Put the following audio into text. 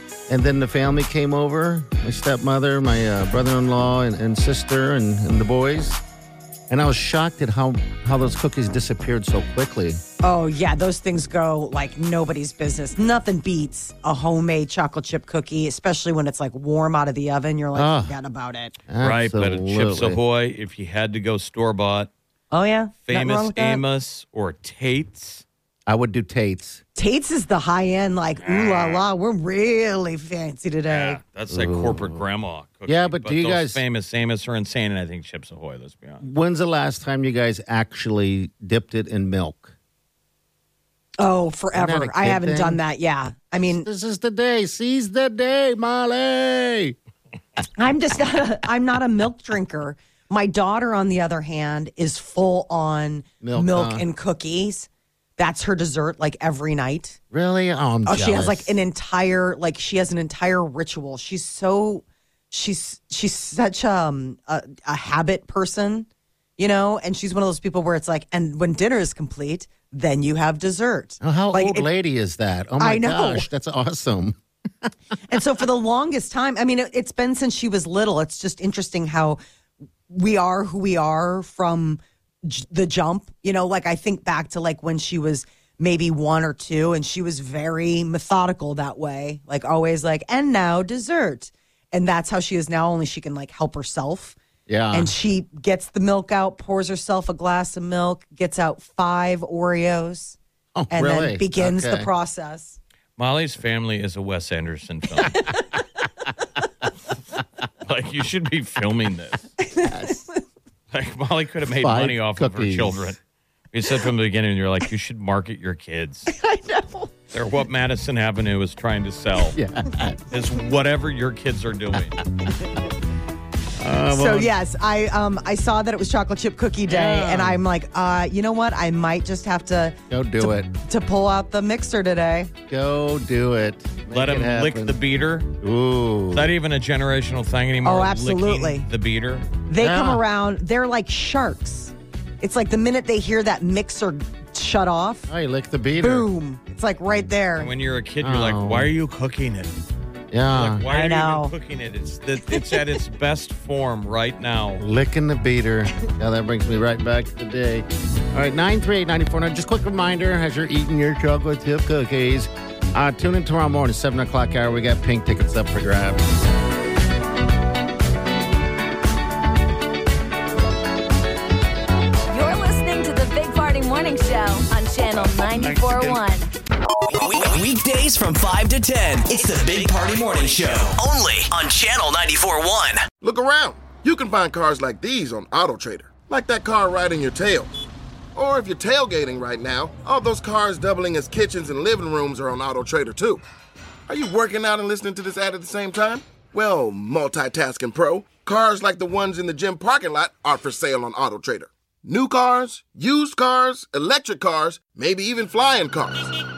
And then the family came over my stepmother, my uh, brother in law, and, and sister, and, and the boys. And I was shocked at how, how those cookies disappeared so quickly. Oh, yeah. Those things go like nobody's business. Nothing beats a homemade chocolate chip cookie, especially when it's like warm out of the oven. You're like, Ah. forget about it. Right, but a Chips Absolutely. Ahoy, if you had to go store bought, Oh, yeah. Nothing wrong famous with that. Amos or Tate's. I would do Tate's. Tate's is the high end, like, ooh la la, we're really fancy today. Ah. Yeah, that's like corporate grandma. Cookie. Yeah, but do you those guys- famous Amos are insane, and I think Chips Ahoy. Let's be honest. When's the last time you guys actually dipped it in milk? Oh, Isn't forever. that a I kid haven't thing? done that. Yeah. I mean, This is the day. Seize the day, Molly. I'm just not a, I'm not a milk drinker. My daughter, on the other hand, is full on milk, Milk, huh? and cookies. That's her dessert like every night. Really? Oh, I'm Oh, jealous. she has like an entire like she has an entire ritual. She's so she's she's such um a, a habit person, you know, and she's one of those people where it's like and when dinner is complete, then you have dessert. Oh, how like, old it- lady is that? Oh my I know. gosh, that's awesome. And so for the longest time, I mean, it, it's been since she was little. It's just interesting how we are who we are from j- the jump. You know, like I think back to like when she was maybe one or two and she was very methodical that way, like always like, and now dessert. And that's how she is now, only she can like help herself. Yeah. And she gets the milk out, pours herself a glass of milk, gets out five Oreos, Oh, and really? then begins the Okay. process. Molly's family is a Wes Anderson film. like you should be filming this. Like Molly could have made Five money off of her cookies. children. You said from the beginning, you're like, you should market your kids. I know. They're what Madison Avenue is trying to sell. Yeah. Is whatever your kids are doing. So yes, I um I saw that it was chocolate chip cookie day, Yeah. and I'm like, uh, you know what? I might just have to Go do it. to pull out the mixer today. Go do it. Make Let it them lick happen. the beater. Ooh. Is that even a generational thing anymore? Oh, Licking absolutely. The beater. They come Yeah. around. They're like sharks. It's like the minute they hear that mixer shut off, oh, you lick the beater. boom! It's like right And there. when you're a kid, you're like, Oh. why are you cooking it? Yeah. Like, why I are you know. even cooking it? It's the, it's at its best form right now. Licking the beater. Now that brings me right back to the day. All right, 938-94. Just quick reminder, as you're eating your chocolate chip cookies, uh, tune in tomorrow morning, 7 o'clock hour. We got pink tickets up for grabs. 94.1. Weekdays from 5 to 10. It's the Big Party Morning Show. Only on Channel 94.1. Look around. You can find cars like these on AutoTrader, like that car riding your tail. Or if you're tailgating right now, all those cars doubling as kitchens and living rooms are on AutoTrader too. Are you working out and listening to this ad at the same time? Well, multitasking pro, cars like the ones in the gym parking lot are for sale on AutoTrader. New cars, used cars, electric cars, maybe even flying cars.